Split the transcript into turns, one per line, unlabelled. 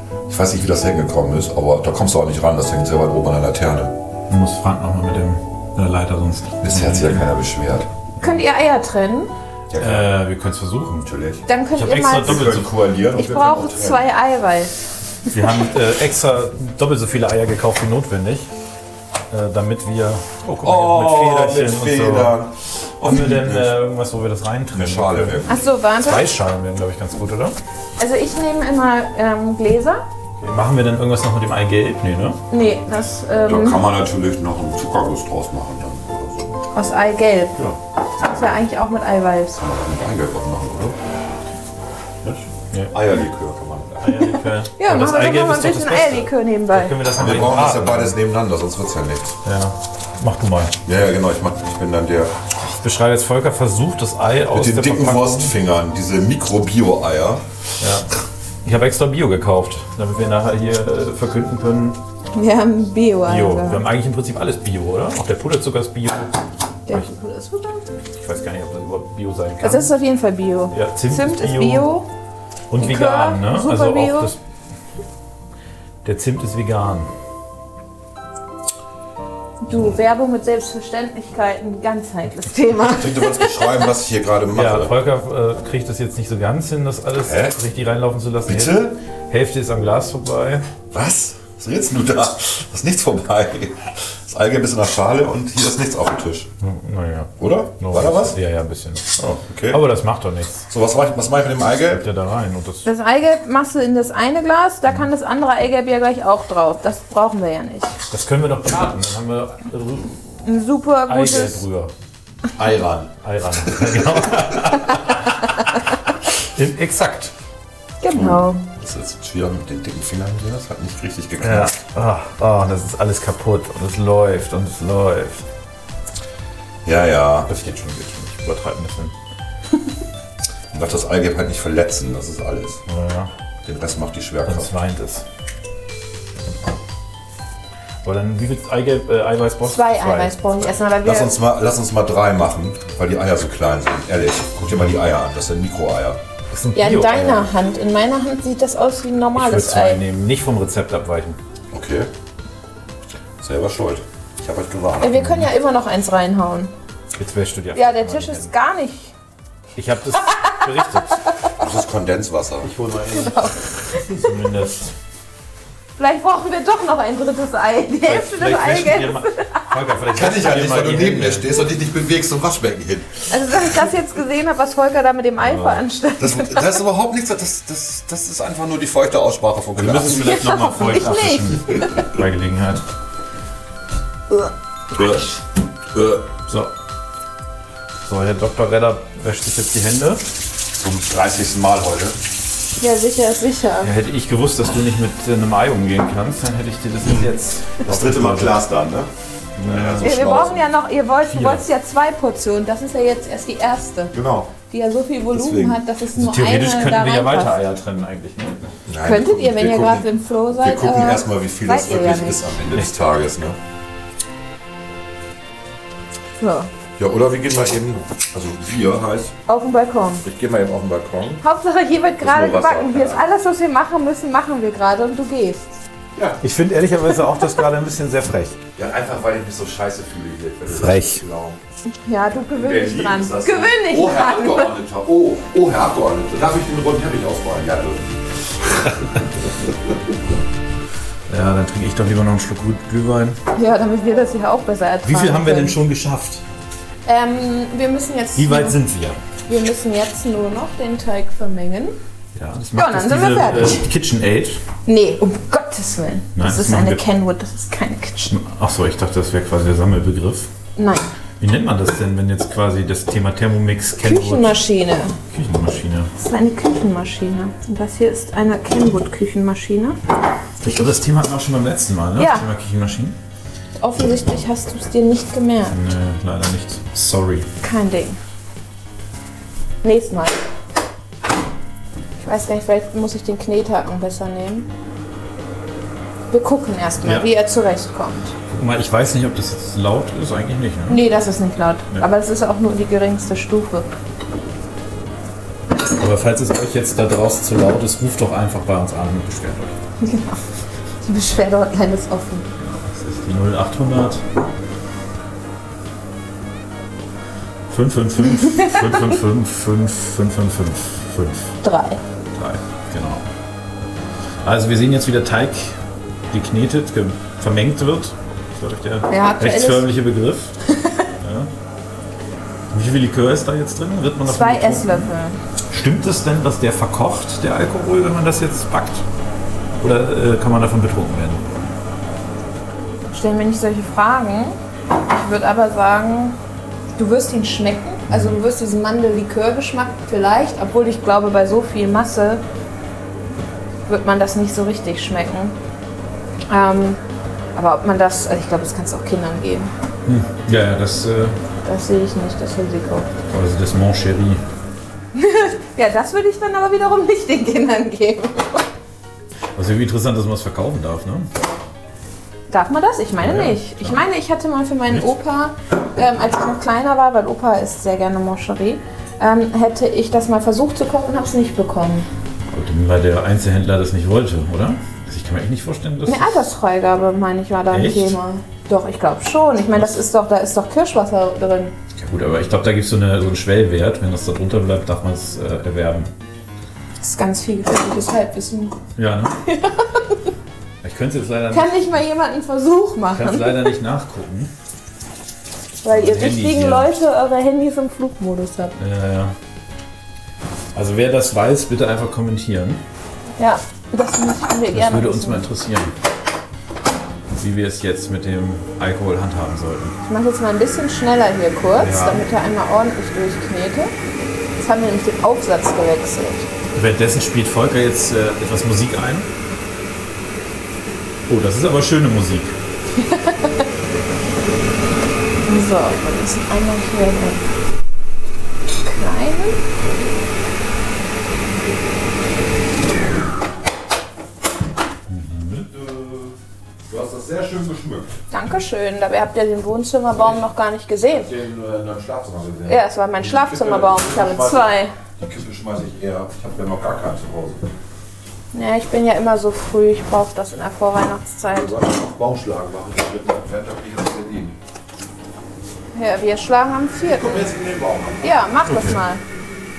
Ich weiß nicht, wie das hingekommen ist, aber da kommst du auch nicht ran. Das hängt sehr weit oben an der Laterne.
Du musst Frank nochmal mit dem äh, Leiter sonst.
Bisher hat sich ja keiner beschwert.
Könnt ihr Eier trennen?
Äh, wir können es versuchen.
Natürlich.
Dann könnt
Ich hab
ihr
extra
mal.
doppelt-
Wir können koalieren. und
Ich
wir können
brauche
auch trennen.
zwei Eiweiß.
Wir haben äh, extra doppelt so viele Eier gekauft wie notwendig. Äh, damit wir. Oh, guck
Oh,
mal, hier
mit
und
Federn.
so. Haben wir denn äh, irgendwas, wo wir das reintrennen?
Eine Schale
können?
weg.
Achso,
Zwei
warte.
Schalen wären, glaube ich, ganz gut, oder?
Also ich nehme immer ähm, Gläser.
Machen wir denn irgendwas noch mit dem Eigelb? Nee, ne?
Nee, das
Da
ähm,
kann man natürlich noch einen Zuckerguss draus machen. Dann oder so.
aus Eigelb.
Ja.
Das wäre eigentlich auch mit Eiweiß.
Kann man auch mit Eigelb was machen, oder? Nicht?
Ja.
Eierlikör kann man mit Eigelb.
Eierlikör.
Ja, machen
Und
wir doch mal ein
ist doch das
bisschen
Beste.
Eierlikör
Vielleicht
nebenbei.
Können wir das Ah.
Wir
mal
brauchen das ja
eben
beides nebeneinander, sonst wird es ja nichts.
braten? Ja. Mach du mal.
Ja, ja, genau. Ich, mach, ich bin dann der
Ich beschreibe jetzt Volker versucht, das Ei aus
mit den
der
dicken
Verpackung-
Wurstfingern, diese Mikrobio-Eier.
Ich habe extra Bio gekauft, damit wir nachher hier äh, verkünden können.
Wir haben bio also.
Bio. Wir
Eier.
haben eigentlich im Prinzip alles Bio, oder? Auch der Puderzucker ist Bio.
Also
Ich weiß gar nicht, ob das überhaupt Bio sein kann.
das Also ist auf jeden Fall bio.
ja, Zimt,
Zimt ist bio.
Und
Likör,
vegan, ne?
super
also
Bio.
auch das. Der Zimt ist vegan.
Du, Werbung mit Selbstverständlichkeiten, ganz heikles Thema.
Ich denke, du wolltest beschreiben, was ich hier gerade mache.
Ja, Volker äh, kriegt das jetzt nicht so ganz hin, das alles
Hä?
richtig reinlaufen zu lassen.
Bitte?
Hälfte ist am Glas vorbei.
Was? Was redest du da? Da ist nichts vorbei. Das Eigelb ist in der Schale und hier ist nichts auf dem Tisch.
Hm, Naja.
Oder?
No,
War da was?
Ja, ja, ein bisschen.
Oh, okay.
Aber das macht doch nichts.
So, was mache ich, was mach ich mit dem Eigelb?
Kommt ja da rein und das.
Das Eigelb machst du in das eine Glas, da kann das andere Eigelb ja gleich auch drauf. Das brauchen wir ja nicht.
Das können wir doch braten. Dann haben wir Rü-
Ein super
Eigelb
gutes.
rüber.
Ei ran.
Ei ran. genau. Im- Exakt.
Genau.
Das ist jetzt schwierig mit den dicken Fingern hier. Das hat nicht richtig
Ja.
geklappt.
Ah, ah, das ist alles kaputt und es läuft und es läuft.
Ja, ja.
Das geht schon, geht schon. Ich übertreibe ein bisschen.
Ich darf das Eigelb halt nicht verletzen. Das ist alles.
Naja,
Den Rest macht die
sonst
Schwerkraft.
weint Also es. Aber dann, wie viel Eigelb, äh, Eiweiß brauchst du?
Zwei Eiweiß brauche ich erstmal, weil
Lass
wir.
uns, mal, lass uns mal drei machen, weil die Eier so klein sind. Ehrlich, guck dir mal die Eier an. Das sind Mikroeier.
Das sind
Ja, in
Bio-
deiner Hand. In meiner Hand sieht das aus wie ein
Ich würde
normales Ei.
zwei nehmen, nicht vom Rezept abweichen.
Okay. Selber schuld. Ich habe euch
Ja,
gewarnt.
wir können ja immer noch eins reinhauen.
Jetzt wäschst du dir.
Ja, der Tisch ist gar nicht.
Ich habe das berichtet.
Das ist Kondenswasser.
Ich hole mal eben.
Genau.
Zumindest.
Vielleicht brauchen wir doch noch ein drittes Ei. Die Hälfte des
wäschst du dir
Eigelbs.
mal- Volker, vielleicht
Kann
wäschst
ich
du
ja
dir
nicht,
mal
weil du
die
neben mir
Hände.
stehst und dich nicht bewegst zum Waschbecken hin.
Also, dass ich das jetzt gesehen habe, was Volker da mit dem Ei veranstaltet.
Das, das ist überhaupt nichts. Das, das, das ist einfach nur die feuchte Aussprache von
Wir müssen es
Glas.
vielleicht nochmal feucht
hoffentlich
abwischen. Bei Gelegenheit.
Äh, äh,
So. So, Herr Dr. Redder wäscht sich jetzt die Hände.
Zum 30. Mal heute.
Ja, sicher ist sicher.
Ja, hätte ich gewusst, dass du nicht mit äh, einem Ei umgehen kannst, dann hätte ich dir das jetzt.
Hm. Das dritte Mal Glas dann, ne? Ja, so
Wir, wir
Schnauze.
brauchen ja noch, ihr wollt, du
Vier.
wolltest ja zwei Portionen. Das ist ja jetzt erst die erste,
Genau.
die ja so viel Volumen
Deswegen.
hat, dass es nur
Also Theoretisch
eine da
könnten wir ja
reinpasst.
weiter Eier trennen eigentlich. Ne?
Nein,
Könntet
wir
ihr, wenn ihr
gucken-
gerade im Flow seid. äh,
Wir gucken
aber
erstmal, wie viel
seid
das
ihr
wirklich
ja nicht.
ist am Ende des Tages, ne?
So,
Ja, oder wir gehen mal eben, also wir heißt,
auf dem Balkon.
ich gehe mal eben auf den Balkon.
Hauptsache, hier wird gerade
nur Wasser,
gebacken. Hier ist
ja.
alles, was wir machen müssen, machen wir gerade und du gehst.
Ich finde ehrlicherweise auch das gerade ein bisschen sehr frech.
Ja, einfach weil ich mich so scheiße fühle hier. Wenn
Frech.
Ja, du gewöhn dich dran. Gewöhn dich
Gewöhnlich. Oh, Herr
dran.
Abgeordneter. Oh, oh, Herr Abgeordneter. Darf ich den roten Teppich ausbauen? Ja, dürfen.
Ja, dann trinke ich doch lieber noch einen Schluck Glüh- Glühwein.
Ja, damit wir das hier auch besser ertragen
Wie viel haben wir denn
können.
schon geschafft?
Ähm, wir müssen jetzt.
Wie weit sind wir?
Wir müssen jetzt nur noch den Teig vermengen.
Ja, das
Ja, dann sind wir fertig.
Äh, KitchenAid.
Nee, um Gottes Willen.
Nein,
das
das
ist
machen
eine
wir-
Kenwood, das ist keine Kitchen.
Achso, ich dachte, das wäre quasi der Sammelbegriff.
Nein,
Wie nennt man das denn, wenn jetzt quasi das Thema Thermomix Kenwood
Küchenmaschine.
Küchenmaschine?
Das ist eine Küchenmaschine. Und das hier ist eine Kenwood-Küchenmaschine.
Ich glaube, das Thema hatten wir auch schon beim letzten Mal, ne?
Ja.
Das Thema Küchenmaschinen?
Offensichtlich hast du es dir nicht gemerkt.
Nee, leider nicht. Sorry.
Kein Ding. Nächstes Mal. Ich weiß gar nicht, vielleicht muss ich den Knethaken besser nehmen. Wir gucken erstmal,
Ja.
wie er zurechtkommt.
Guck mal, ich weiß nicht, ob das jetzt laut ist. Eigentlich nicht. Ne?
Nee, das ist nicht laut.
Ja.
Aber es ist auch nur die geringste Stufe.
Aber falls es euch jetzt da draußen zu laut ist, ruft doch einfach bei uns an und beschwert euch.
Genau. Die Beschwerde-Hotline ist offen.
Das ist die 0800 555 555 555
Drei.
Teig, genau. Also wir sehen jetzt, wie der Teig geknetet, ge vermengt wird. Das war doch der
Ja, aktuell
rechtsförmliche Begriff. ja. Wie viel Likör ist da jetzt drin? Wird man davon
Zwei
betrunken?
Esslöffel.
Stimmt es denn, dass der verkocht, der Alkohol, wenn man das jetzt backt? Oder äh, kann man davon betrunken werden?
Stell mir nicht solche Fragen. Ich würde aber sagen, du wirst ihn schmecken. Also du wirst diesen Mandel-Likör-Geschmack vielleicht, obwohl ich glaube, bei so viel Masse wird man das nicht so richtig schmecken. Ähm, aber ob man das, also ich glaube, das kannst du auch Kindern geben.
Ja, ja, das,
Das sehe ich nicht, das Risiko.
also das Mancherie.
Ja, das würde ich dann aber wiederum nicht den Kindern geben.
Was irgendwie interessant, dass man es verkaufen darf, ne?
Darf man das? Ich meine
Ja,
nicht. Ich meine, ich hatte mal für meinen
Nicht?
Opa, ähm, als ich noch kleiner war, weil Opa ist sehr gerne Mancherie, ähm, hätte ich das mal versucht zu kochen, habe es nicht bekommen.
Und weil der Einzelhändler das nicht wollte, oder? Also ich kann mir echt nicht vorstellen, dass...
Eine Altersfreigabe, meine ich, war da ein
Echt?
Thema. Doch, ich glaube schon. Ich meine, das ist doch, da ist doch Kirschwasser drin.
Ja gut, aber ich glaube, da gibt so es eine- so einen Schwellwert. Wenn das da drunter bleibt, darf man es äh, erwerben.
Das ist ganz viel gefährliches Halbwissen.
Ja, ne? ich könnte es jetzt leider nicht,
Kann nicht mal jemand einen Versuch
kann's
machen,
leider nicht nachgucken.
weil ihr
das Handy
wichtigen
hier.
Leute eure Handys im Flugmodus habt.
Äh, also wer das weiß, bitte einfach kommentieren.
Ja, das möchten wir
Das
gerne.
würde uns
wissen.
mal interessieren, wie wir es jetzt mit dem Alkohol handhaben sollten.
Ich mache jetzt mal ein bisschen schneller hier kurz,
Ja.
damit er einmal ordentlich durchknete. Jetzt haben wir nämlich den Aufsatz gewechselt.
Währenddessen spielt Volker jetzt äh, etwas Musik ein. Oh, das ist aber schöne Musik.
So, wir müssen einmal hier den kleinen.
Du hast das sehr schön geschmückt.
Dankeschön, dabei habt ihr den Wohnzimmerbaum noch gar nicht gesehen.
Den äh, neuen Schlafzimmer gesehen.
Ja, es war mein Schlafzimmerbaum. Ich habe zwei.
Die Kippe schmeiße ich eher. Ich habe ja noch gar keinen zu Hause.
Ja, ich bin ja immer so früh, ich brauche das in der Vorweihnachtszeit.
Du solltest noch Baumschlagen machen. Ich bin ein wirtschaftliches Berlin.
Ja, wir schlagen am vierten.
Komm jetzt in den Baum.
Ja, mach das mal.